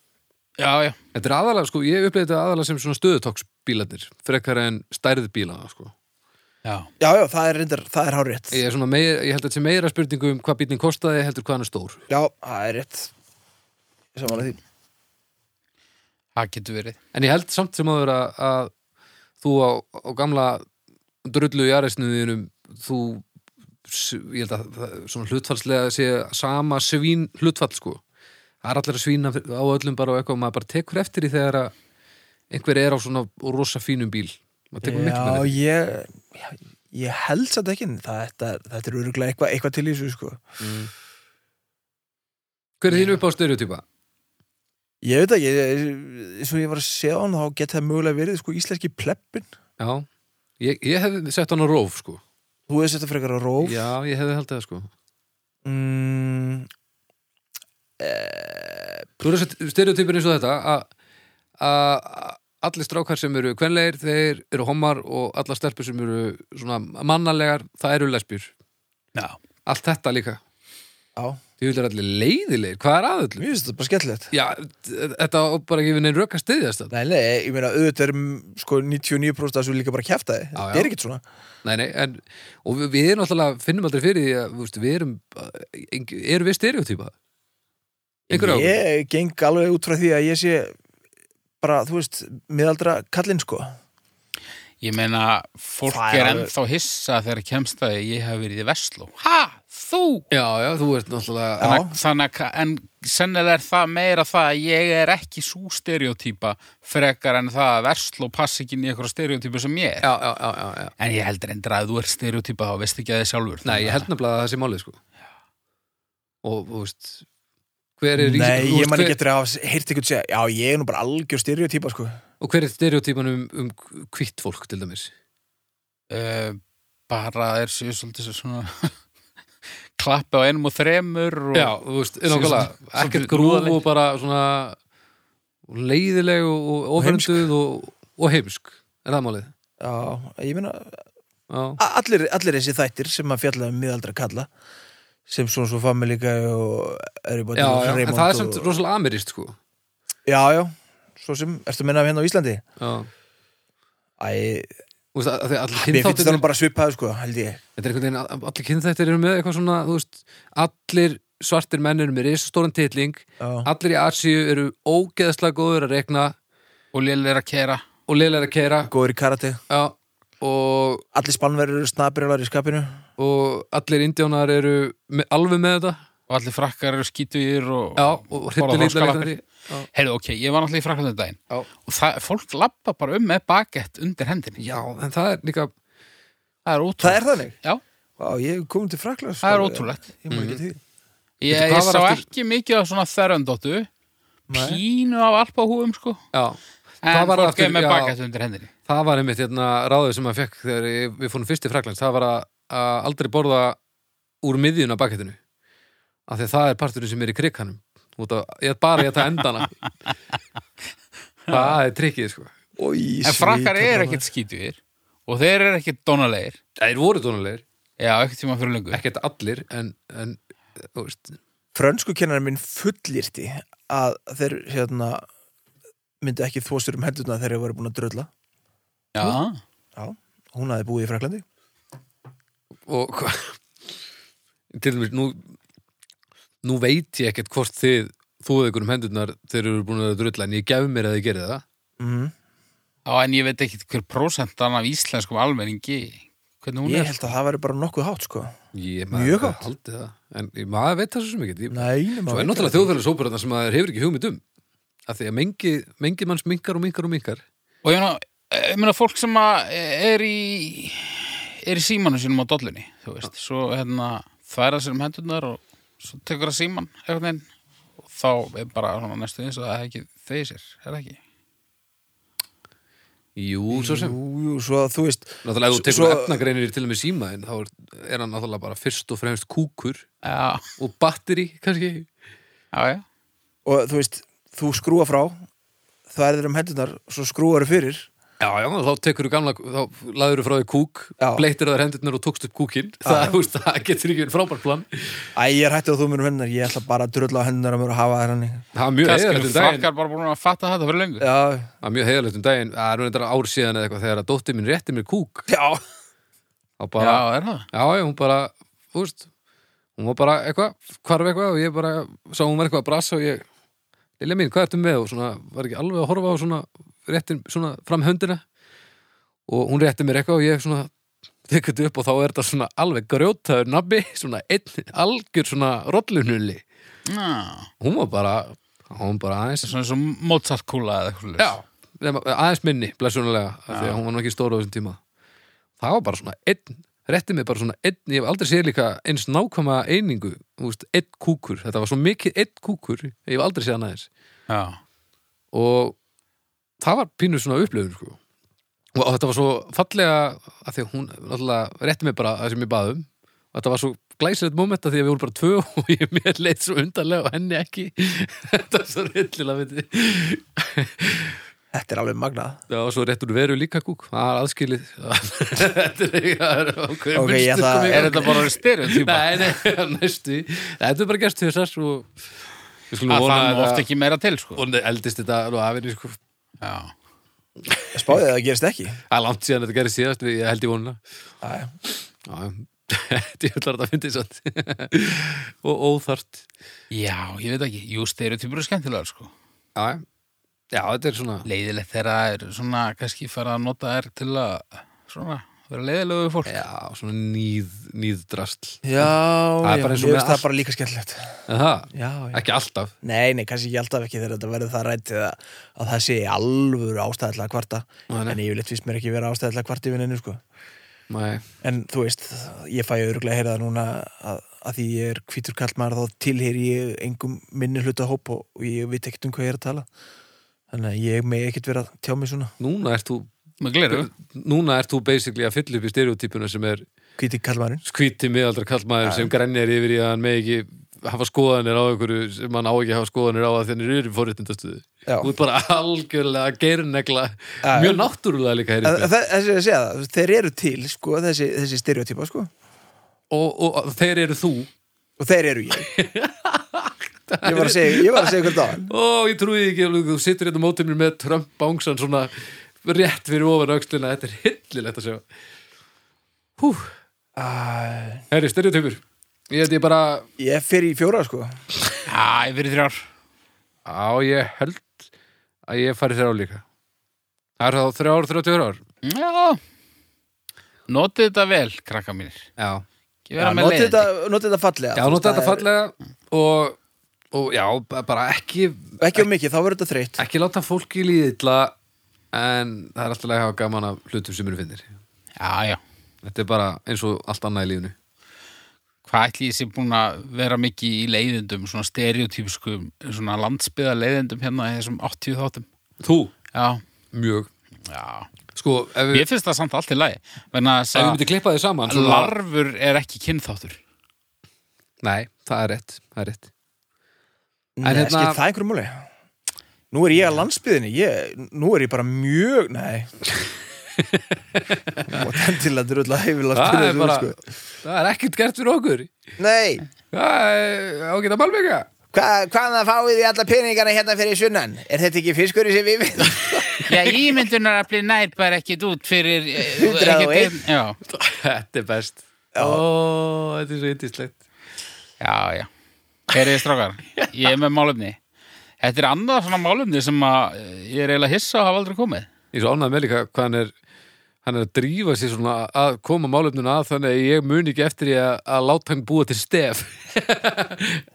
já, já Þetta er aðalega, sko, ég upplega þetta aðalega sem svona stöðutóksbílarnir frekar en stærð bílana, sko já já, já, það er reyndar, það er hárétt Ég, er svona meira, ég held að þetta sé meira spurningu um hvað bílinn kostaði heldur hvað hann er stór já, það er rétt samanlega því það getur verið En ég held samt sem áður að, að þú á, á gamla drullu jarðisniðinum þú s- ég held að það- svona hlutfallslega sé sama svín hlutfall sko það er allir að svína fyr- á öllum bara og eitthvað og maður bara tekur eftir í þegar að einhver er á svona rosa fínum bíl maður tekur miklu með já, því ég, já, ég held satt ekki en það, þetta, þetta er öruglega eitthvað eitthva til í þessu sko Hver er þín upp á stereotypa? ég veit að, ég, eins og ég var að sjá hann þá geti það mögulega verið sko íslenski pleppin Já, ég, ég hefði sett hann á róf sko þú veist þetta frekar að róf Já, ég hefði haldið það sko mm, eh, Þú eru þessi stereotypin eins og þetta að- að allir strákar sem eru kvenleir, þeir eru homar og allar stelpur sem eru svona mannalegar, það eru lesbjur já allt þetta líka, já, því vil er allir leiðilegir hvað er aðöldlu? mér finnst þetta bara skemmtilegt Já, þetta á bara ekki við neinn rök að styðjast það Nei, nei, ég meina, auðvitað er mm, sko 99% af þessu líka bara kjæftaði Já, já. Það er ekkert svona Nei, nei, en, og við, við erum alltaf finnum aldrei fyrir því að þú veist, við erum eh, eng- erum við stereotypa? Einhver á? Ég geng alveg út frá því að ég sé bara, þú veist, miðaldra kallinn sko ég meina fólk Það er er alveg- ennþá hissa þegar kemst að ég hef verið í Vestló ha, þú Já, já, þú ert náttúrulega Já. Þannig, þannig að, en sennilega er það meira það að ég er ekki svo stereotýpa frekar en það að versl og pass ekki inn í einhverja stereotýpa sem ég er. Já, já, já, já, já. En ég heldur endur að þú er stereotýpa þá veist ekki að þið sjálfur. Nei, ég held nefnilega að það sé málið sko Og, þú veist Hver er Nei, þú ég veist, man ekki hver, eftir að hafa heyrt eitthvað segja Já, ég er nú bara algjör stereotýpa sko Og hver er stereotypan um, um kvitt fólk til dæmis Uh, bara er sér svolítið svona klappi á einum og þremur og Já, þú veist, er Sér nákvæmlega svolítið- Ekkert svolítið grúf lúðaleg. og bara svona leiðileg og, og Og heimsk. ofrenduð og, og heimsk Er það málið? Já, ég meina, Já, a- allir, allir þessi þættir sem að fjalla um miðaldra kalla sem svona svo family guy og everybody já, loves já en Raymond það er samt og... rosalega amirist sko Já, já, svo sem, ertu að minna af hérna á Íslandi? Já Æ, Þú veist, að- að því allir mér finnst það kynþáttir nú bara svipaðu sko, held ég Þetta er einhvern veginn, allir kynþættir eru með eitthvað svona, þú veist, allir svartir menn eru með risastóran titling, Já. allir í Asíu eru ógeðslega góður að rekna og lélir að kera. og leiðlega að keira Góður í karate já, og, allir spannverður eru snabbrjálar í skapinu og allir indjónar eru með, alveg með þetta og allir frakkar eru skítugir og Já, og borða hryllir lítið þorskalappir. leitandi Heyrðu, ok, ég var náttúrulega í Frakland þetta daginn Já. og það, fólk lappa bara um með bagett undir hendinni Já, en það er líka Það er ótrúlegt Það er þannig? Já, Vá, ég hef komið til Fraklands. það er ótrúlegt Ég maður ekki til. því. Ég, Veitu, hvað ég var sá aftur- ekki mikið af svona þerrandóttu Nei. pínu af alpahúum sko Já, en Hvað var fólk aftur- er með já. bagett undir hendinni það var einmitt hérna ráðið sem maður fekk þegar ég- við fórum fyrst í Fraklands það var að, að aldrei borða úr miðjun af bakettinu af því að það er parturinn sem er í krikanum út af, ég bara ég að það endana það er trikkið sko Oj, En frakkar svíkarnar. eru ekkit skítugir og þeir eru ekkit donalegir það er voru tónulegir, Já, ekkert tíma fyrir lengur ekkert allir en, en þú veist, Frönsku kennarinn minn fullirti að þeir hérna, myndi ekki þvóstur um hendurna þegar þeir voru búin að drölla. Já, Já, hún hafi búið í Fraklandi. og hva til dæmis nú nú veit ég ekkert hvort þið þú ykkur um hendurnar þeir eru búin að drulla en ég gef mér að þið gerði það Mm. Já, en ég veit ekkit hver prósentan af íslenskum almenningi hvernig hún Ég er held að það væri bara nokkuð hátt, sko. Ég, Mjög maður, gott. haldi það. En ég- maður veit það svo sem ekki Nei, nema. Svo er náttúrulega þjóðfélagsóperarna sem maður hefur ekki hugmynd um að því að mengi, mengi manns minkar og minkar og minkar Og ég meina, eh, ég meina fólk sem að eh, er í er í símanu sínum á dollunni þú veist, svo hérna þværa sér um hendurnar og svo tekur það síman einhvern veginn og þá er bara svona næstu eins og það er ekki þeir sér, er það ekki? Jú, svo sem Jú, jú, svo að þú veist. Náttúrulega ef þú tekur Svo- efnagreinir til og með síma en þá er- er hann náttúrulega bara fyrst og fremst kúkur Já, og batteri, kannski já, já Og þú veist, þú skrúa frá, það er þeir um hendurnar, svo skrúar þau fyrir. Já, já, þá tekur þú gamla, þá laður þú frá því kúk Já. bleittir þær hendurnar og tókst upp kúkin það, þú veist, það getur ekki verið frábært plan Æ, ég er hættið á þú mér um hendunar, ég ætla bara að drölla á hendunar að mér og hafa þær hannig. Það er mjög Kannski heiðarlegt um daginn frakkar bara búin að fatta þetta fyrir löngu Já, Það er mjög heiðalegt um daginn, það er reyndar ár síðan eða eitthvað þegar að dóttir mín rétti mér kúk já. þá Já, bara, er það? já, já, hún bara þú veist, hún var bara eitthvað hvarf eitthvað og ég bara, sá hún var eitthvað að brasa og ég, Lilja mín, hvað ertu með og svona, var ekki alveg að horfa á svona réttin, svona fram höndina og hún rétti mér eitthvað og ég svona tekur þetta upp og þá er þetta svona alveg grjótaður nabbi, svona einn algjör svona rollunulli Já, hún var bara, hún var bara aðeins svona eins og Mozart kúla eða eitthvað svoleiðis. Já, nema, aðeins minni, blessunulega af því að hún var nú ekki stóra á þessum tíma það var bara svona einn, rétti mig bara svona einn, ég hef aldrei séð líka eins nákvæma einingu, þú veist, einn kúkur þetta var svo mikið einn kúkur, ég hef aldrei séð hann aðeins Já, og það var pínu svona upplifun sko. og þetta var svo fallega af því að hún alltaf rétti mig bara það sem ég baðum og þetta var svo glæsilegt moment af því að við vorum bara tvö og ég mér leitt svo undarlega og henni ekki þetta var svo rillilega veitir Þetta er alveg magnað. Já, og svo réttur veru líka kúk Það er aðskilið Þetta er það er ákveðið Ok, ég ætla- munstur komið í Er gang. þetta bara stereotypa? Nei, nei, næstu í. Þetta er bara gerst til þessar og Við skulum Að vona það er að oft ekki meira til, sko vonandi eldist þetta alveg afinni sko Já, Spáðið að það gerist ekki. Það er langt síðan þetta gerist síðast við- Ég held ég vonuna Æ, Já, Þetta er allar að finna þess að Og óþart Já ég veit ekki, jú, stereotypur er skemmtilega, sko Já, já, þetta er svona leiðilegt þegar það er svona kannski fara að nota þær til að svona vera leiðilegu við fólk Já, svona nýð, nýðdrasl Já, Það er já, mér bara eins og með finnst það allt. bara líka skemmtilegt En það, Já, já ekki alltaf Nei, nei, kannski ekki alltaf ekki þegar þetta verður það rætt eða að það sé í alvöru ástæðilega kvarta Nei, nei. en ég vil eitthvað mér ekki vera ástæðilega kvarta í vinninu sko. Nei, en þú veist, ég fæ öruglega að heyra það núna að, að því ég er hvítur kallmar þá tilheyri ég engum minni hluta hóp og, og ég veit ekkert um hvað ég er að tala þannig að ég megi ekkert vera að tjá mig svona núna ert þú með gleru núna ert þú basically að fylla upp í stereotypuna sem er hvítur kallmarinn skvíti miðaldra kallmaður sem grænjar yfir í að hann með ekki hafa skoðanir á einhverju sem hann á ekki að hafa skoðanir á að þennir eru forréttindastuðu Já. þú ert bara algjörlega geirnegla Já, já. mjög náttúrulega líka hér í Þa- spil. það- Þessi að segja það, þeir eru til sko, þessi, þessi stereotypa sko. og, og þeir eru þú og þeir eru ég ég var að segja, ég var að segja hvernig á hann ó ég trúi ekki alveg þú sittur hérna á mótið mér með Trump bángsan svona rétt fyrir ofan aukslina þetta er hyllilegt að sjá hú, Æ, herri stereotypur ég held ég bara Ég fer í fjóra sko Já, ég verið þrjár á ég held að ég fari þrjá líka það er þá þrjár, þrjáttur ár Já Notið þetta vel, krakka mínir já Ekki Já, vera með Notið leiðindi þetta, notið þetta fallega Já, Þú veist, nota þetta það er- fallega og, og já, bara ekki Ekki á mikið, þá verður þetta þreytt ekki láta fólki líða illa en það er alltaf að hafa gaman af hlutum sem eru finnir Já, já. þetta er bara eins og allt annað í lífinu Hvað ætli ég sé búin að vera mikið í leiðindum, svona stereotypiskum, svona landsbyða leiðindum hérna í þessum 80 þáttum? þú, Já, mjög já. sko, ef við, Mér finnst það samt allt í lagi, menn að ef við myndum klippa þið saman svona- larfur er ekki kynþáttur. nei, það er rétt, það er rétt. Nei, En hérna- skil það einhverjum múli Nú er ég að landsbyðinni ég, Nú er ég bara mjög, nei Og þenn til að drulla yfir það er landsbyðinni bara sko. það er ekkert gert fyrir okkur Nei, það er ágæta malmega hva, hvaðan að fáið í alla peningana hérna fyrir sunnan? Er þetta ekki fiskur í sem við við? Já, ímyndunar að bli nær bara ekkit út fyrir... eh, 101. ekkit- Já, þetta er best ó, þetta er svo yndislegt já, já. Heriði strákar, ég er með málefni. Þetta er annað svona málefni sem að eh, ég er eiginlega hissa að hafa aldrei komið. ég er svo ánægð með líka hvað hann er hann er að drífa sér svona að koma málefnuna að þannig að ég mun ekki eftir ég að, að láta hann búa til stef